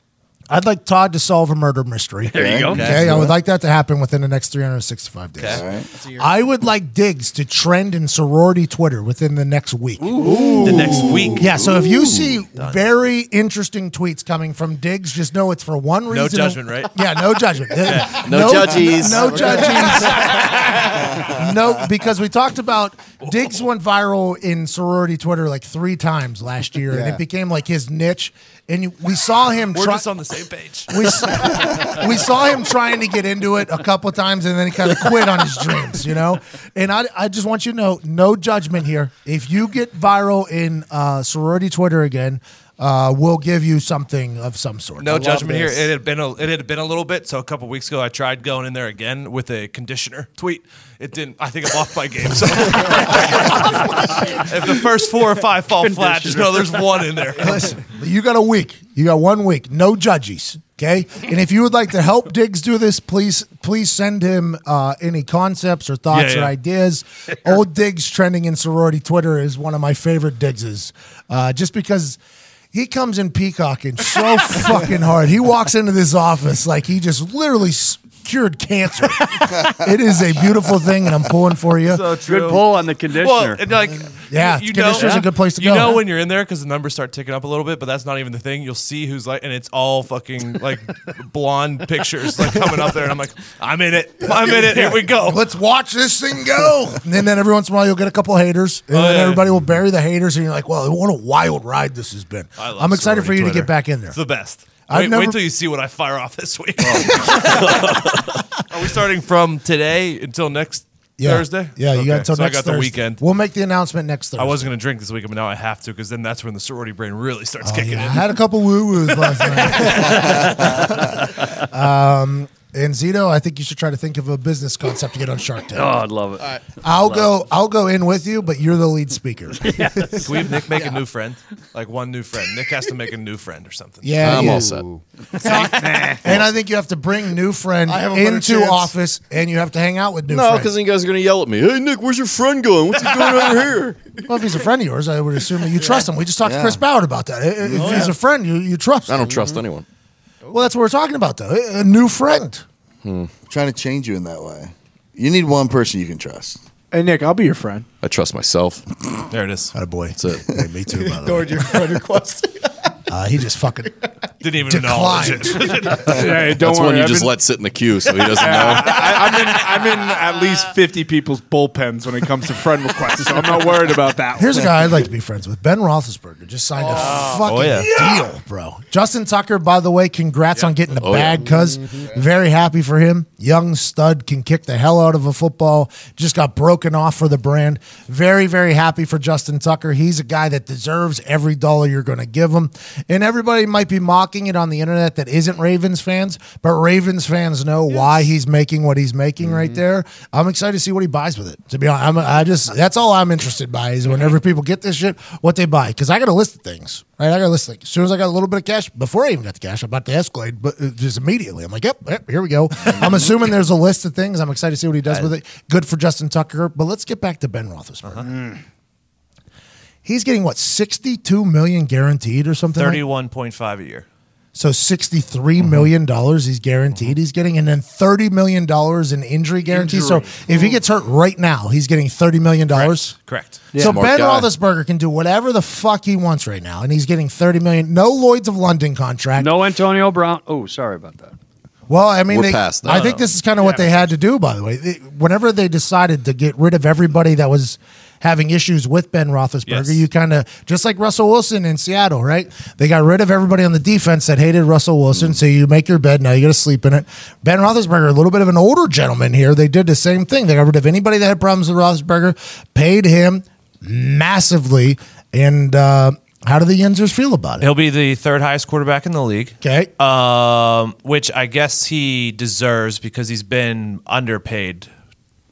I'd like Todd to solve a murder mystery. There you go. Okay, I would like that to happen within the next 365 days. All right. I would like Diggs to trend in sorority Twitter within the next week. The next week. Yeah, so if you see very interesting tweets coming from Diggs, just know it's for one reason. judgment, right? Yeah, no judgment. No judgies. No, judgies. no, because we talked about Diggs went viral in sorority Twitter like three times last year, and Yeah. it became like his niche. And you- we saw him. We're try- just on the same page. we, s- we saw him trying to get into it a couple times and then he kind of quit on his dreams, you know? And I, I just want you to know no judgment here. If you get viral in uh, sorority Twitter again, uh, we'll give you something of some sort. No judgment here. this. It had been a, it had been a little bit. So a couple weeks ago, I tried going in there again with a conditioner tweet. It didn't. I think I'm off my game. So if the first four or five fall flat, just know there's one in there. Listen, you got a week. You got one week. No judges. Okay. And if you would like to help Diggs do this, please, please send him uh, any concepts or thoughts Yeah, or yeah. ideas. Old Diggs trending in sorority Twitter is one of my favorite Diggses, uh, just because he comes in peacocking so fucking hard. He walks into this office like he just literally s- cured cancer. it is a beautiful thing, and I'm pulling for you. Good pull on the conditioner. Well, and like Yeah, you know, conditioner's a good place to you go. know when you're in there because the numbers start ticking up a little bit, but that's not even the thing. You'll see who's like, and it's all fucking like blonde pictures like coming up there, and I'm like, I'm in it, I'm in it. Here we go. let's watch this thing go. Oh. And then, then every once in a while, you'll get a couple haters, and Oh, then yeah. everybody will bury the haters, and you're like, "Well, what a wild ride this has been." I love I'm excited for sorority you to Twitter. get back in there. It's the best. I've Wait, never- Oh. wait till you see what I fire off this week. Are we starting from today until next Yeah. Thursday? Yeah, you got Okay, until so next I got the Thursday. weekend. We'll make the announcement next Thursday. I wasn't going to drink this weekend, but now I have to because then that's when the sorority brain really starts Oh, kicking yeah, I in. had a couple woo woos last night. um, and Zito, I think you should try to think of a business concept to get on Shark Tank. oh, I'd love it. I'll go. I'll go in with you, but you're the lead speaker. Can we have Nick make a new friend? Like one new friend. Nick has to make a new friend or something. Yeah, I'm you. all set. And I think you have to bring new friend I have a better into chance. office, and you have to hang out with new. No, friend. because then you guys are gonna yell at me. Hey, Nick, where's your friend going? What's he doing over here? Well, if he's a friend of yours, I would assume that you trust him. We just talked to Yeah. Chris Ballard about that. I- I- If he's a friend, you, you trust Oh, I him. don't trust Mm-hmm. anyone. Well, that's what we're talking about, though. A a new friend. I'm trying to change you in that way. You need one person you can trust. Hey, Nick, I'll be your friend. I trust myself. There it is. Not a boy. That's it. me too, by the way. Ignored your friend request. Uh, he just fucking Didn't even acknowledge declined. it. Hey, don't That's worry. one you I've just been- let sit in the queue so he doesn't know. I, I'm in. I'm in at least fifty people's bullpens when it comes to friend requests, so I'm not worried about that. Here's a guy I'd like to be friends with. Ben Roethlisberger just signed a fucking Oh, yeah. deal, bro. Justin Tucker, by the way, congrats on getting the Oh, yeah. bag, cuz. Very happy for him. Young stud can kick the hell out of a football. Just got broken off for the brand. Very, very happy for Justin Tucker. He's a guy that deserves every dollar you're going to give him. And everybody might be mocking it on the internet that isn't Ravens fans, but Ravens fans know why he's making what he's making right there. I'm excited to see what he buys with it. To be honest, I'm, I just that's all I'm interested by is whenever people get this shit, what they buy because I got a list of things. Right, I got a list of things. As soon as I got a little bit of cash, before I even got the cash, I'm about to Escalade, but uh, just immediately, I'm like, yep, yep, here we go. I'm assuming there's a list of things. I'm excited to see what he does with it. Good for Justin Tucker, but let's get back to Ben Roethlisberger. He's getting what 62 million guaranteed or something. like- Thirty-one point five a year. so sixty-three million dollars he's guaranteed he's getting, and then thirty million dollars in injury guarantee. So if he gets hurt right now, he's getting thirty million dollars. Correct. So Smart Ben guy. Roethlisberger can do whatever the fuck he wants right now, and he's getting thirty million. No Lloyd's of London contract. No Antonio Brown. Oh, sorry about that. Well, I mean, We're they, past that. I think this is kind of what they had to do. By the way, They- whenever they decided to get rid of everybody that was having issues with Ben Roethlisberger, Yes. you kind of just like Russell Wilson in Seattle, right? They got rid of everybody on the defense that hated Russell Mm. Wilson. So you make your bed now, you got to sleep in it. Ben Roethlisberger, a little bit of an older gentleman here, they did the same thing. They got rid of anybody that had problems with Roethlisberger, paid him massively, and. Uh, How do the Yenzers feel about it? He'll be the third highest quarterback in the league. Okay. Um, which I guess he deserves because he's been underpaid